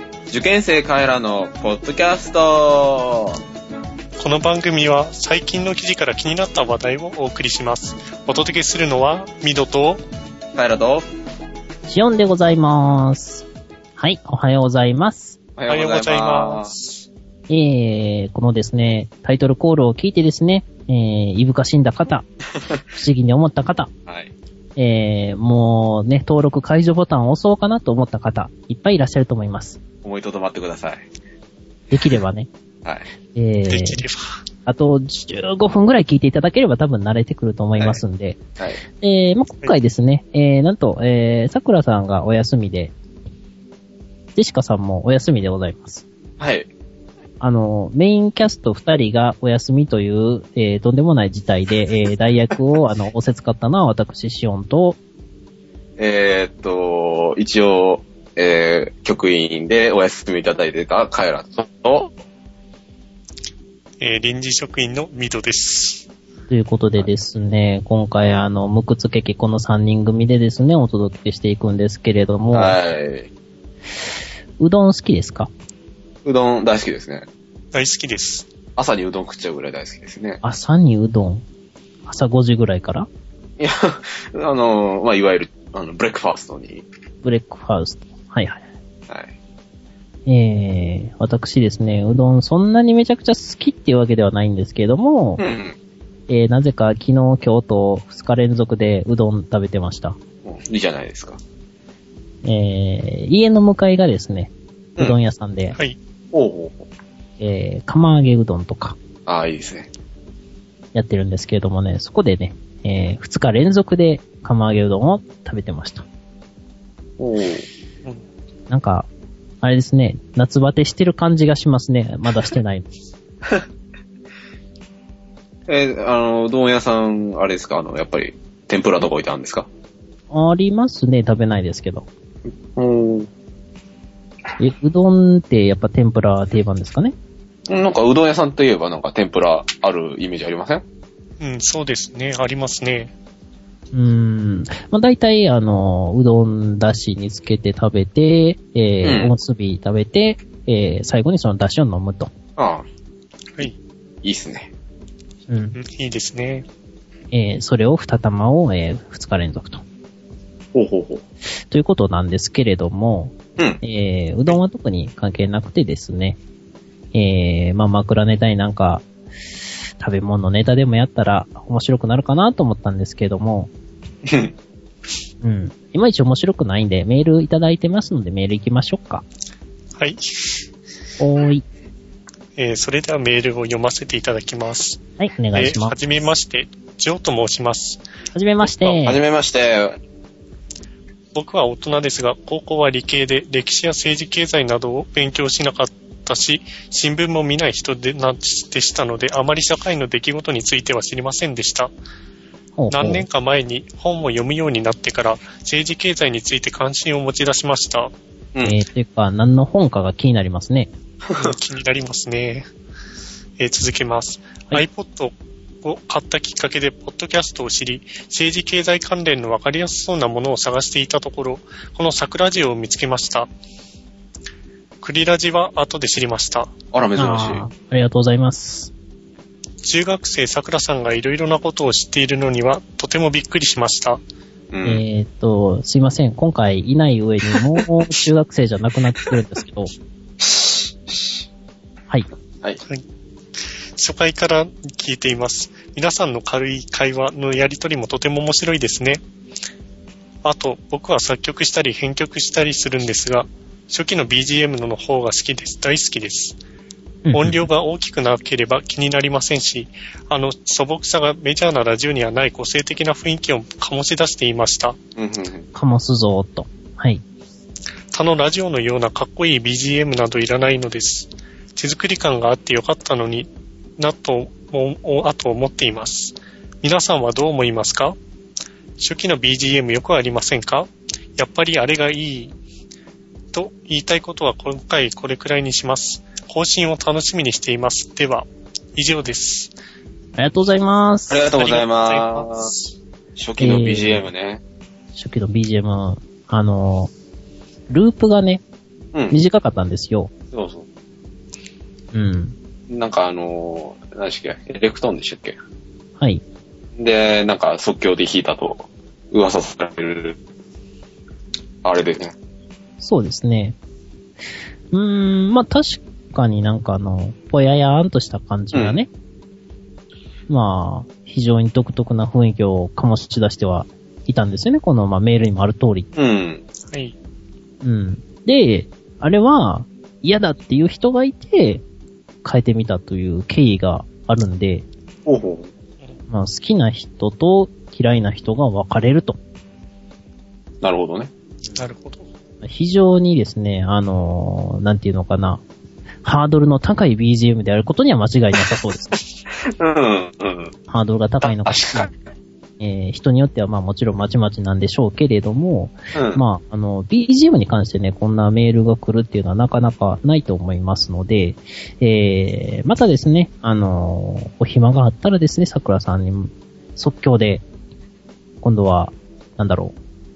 受験生彼らのポッドキャストこの番組は最近の記事から気になった話題をお送りします。お届けするのは、ミドと、彼らとシオンでございます。はい、おはようございます。おおはようございます。す。えー、このですね、タイトルコールを聞いてですね、えー、いぶかしんだ 方、不思議に思った方、はい。えー、もうね、登録解除ボタンを押そうかなと思った方、いっぱいいらっしゃると思います。思いとどまってください。できればね、はい。えでー、きれば。あと15分ぐらい聞いていただければ多分慣れてくると思いますんで、はい。えー、まあ、今回ですね、えー、なんと、えー、桜さんがお休みで、ジェシカさんもお休みでございます。はい。あの、メインキャスト二人がお休みという、えー、とんでもない事態で、え ー、代役を、あの、おせつかったのは私、シオンと、えー、っと、一応、えー、局員でお休みいただいてた彼らと、えー臨時職員のミドです。ということでですね、今回、あの、無屈けけこの三人組でですね、お届けしていくんですけれども、はい。うどん好きですかうどん大好きですね。大好きです。朝にうどん食っちゃうぐらい大好きですね。朝にうどん朝5時ぐらいからいや、 あの、まあ、いわゆる、あの、ブレックファーストに。ブレックファースト。はいはい。はい。えー、私ですね、うどんそんなにめちゃくちゃ好きっていうわけではないんですけれども、うん。えー、なぜか昨日、今日と2日連続でうどん食べてました。もういいじゃないですか。えー、家の向かいがですね、うんうどん屋さんで、はい。おうおうおうえー、釜揚げうどんとかああ、いいですね。やってるんですけれどもね、そこでね、えー、2日連続で釜揚げうどんを食べてました。おうなんか、あれですね、夏バテしてる感じがしますね。まだしてないの。えーあの、うどん屋さん、あれですかあの、やっぱり、天ぷらとか置いてあるんですかありますね、食べないですけど。うん。え、うどんってやっぱ天ぷら定番ですかねなんか、うどん屋さんといえば、なんか、天ぷらあるイメージありませんうん、そうですね。ありますね。うーん。まあ、大体、あの、うどんだしにつけて食べて、えーうんおむすび食べて、えー最後にそのだしを飲むと。ああ、はい。いいっすね。うんう。んいいですね。えーそれを二玉を、え2日連続と。ほうほうほう。ということなんですけれども、うん。えーうどんは特に関係なくてですね、えーまあ、枕ネタになんか、食べ物ネタでもやったら面白くなるかなと思ったんですけども、うん。いまいち面白くないんで、メールいただいてますので、メール行きましょうか。はい。おーい。えーそれではメールを読ませていただきます。はい、お願いしえーまはす。じめまして、ジョーと申します。はじめましあはじて。めまして。僕は大人ですが、高校は理系で歴史や政治経済などを勉強しなかったし、新聞も見ない人でなでしたので、あまり社会の出来事については知りませんでした。ほうほう何年か前に本を読むようになってから、政治経済について関心を持ち出しました。うん。えー、というか、何の本かが気になりますね。うん気になりますね。えー続けます。は iPod を買ったきっかけで、ポッドキャストを知り、政治経済関連のわかりやすそうなものを探していたところ、この桜ジオを見つけました。クリラジは後で知りました。あら、珍あーありがとうございます。中学生桜さんがいろいろなことを知っているのには、とてもびっくりしました。しい。うん。えーっと、すいません。今回いない上に、もう中学生じゃなくなってくるんですけ ど。はい。はい。初回から聞いています。皆さんの軽い会話のやりとりもとても面白いですね。あと、僕は作曲したり編曲したりするんですが、初期の BGM の方が好きです。大好きです。音量が大きくなければ気になりませんし、あの素朴さがメジャーなラジオにはない個性的な雰囲気を醸し出していました。うんうんうん。かもすぞーっと。はい。他のラジオのようなかっこいい BGM などいらないのです。手作り感があってよかったのになとも、おあと思っています。皆さんはどう思いますか初期の BGM よくありませんかやっぱりあれがいい。と言いたいことは今回これくらいにします。更新を楽しみにしています。では、以上です。ありがとうございまあすり。がとうございありがとうごま。ざいますす。初期の BGM ね。初期の BGM、あの、ループがね、うん。短かったんですよ。そうそうん。う。なんかあのー、何でしたっけエレクトーンでしたっけはい。で、なんか即興で弾いたと噂される、あれですね。そうですね。うーん、まあ確かになんかあの、ぽややーんとした感じがね、まあ、非常に独特な雰囲気を醸し出してはいたんですよね。この、まあ、メールにもある通り。うん。はい。うん。で、あれは嫌だっていう人がいて、変えてみたという経緯があるんで、ほうほまあ好きな人と嫌いな人が分かれると。う。なるほどね。なるほど。非常にですね、あのーなんていうのかな。ハードルの高い BGM であることには間違いなさそう です。うん、うん。ハードルが高いのか、確かに。えー人によってはまあもちろんまちまちなんでしょうけれども、うん。まあ、あの、BGM に関してね、こんなメールが来るっていうのはなかなかないと思いますので、えー、またですね、あの、お暇があったらですね、桜さんに即興で、今度は、なんだろう、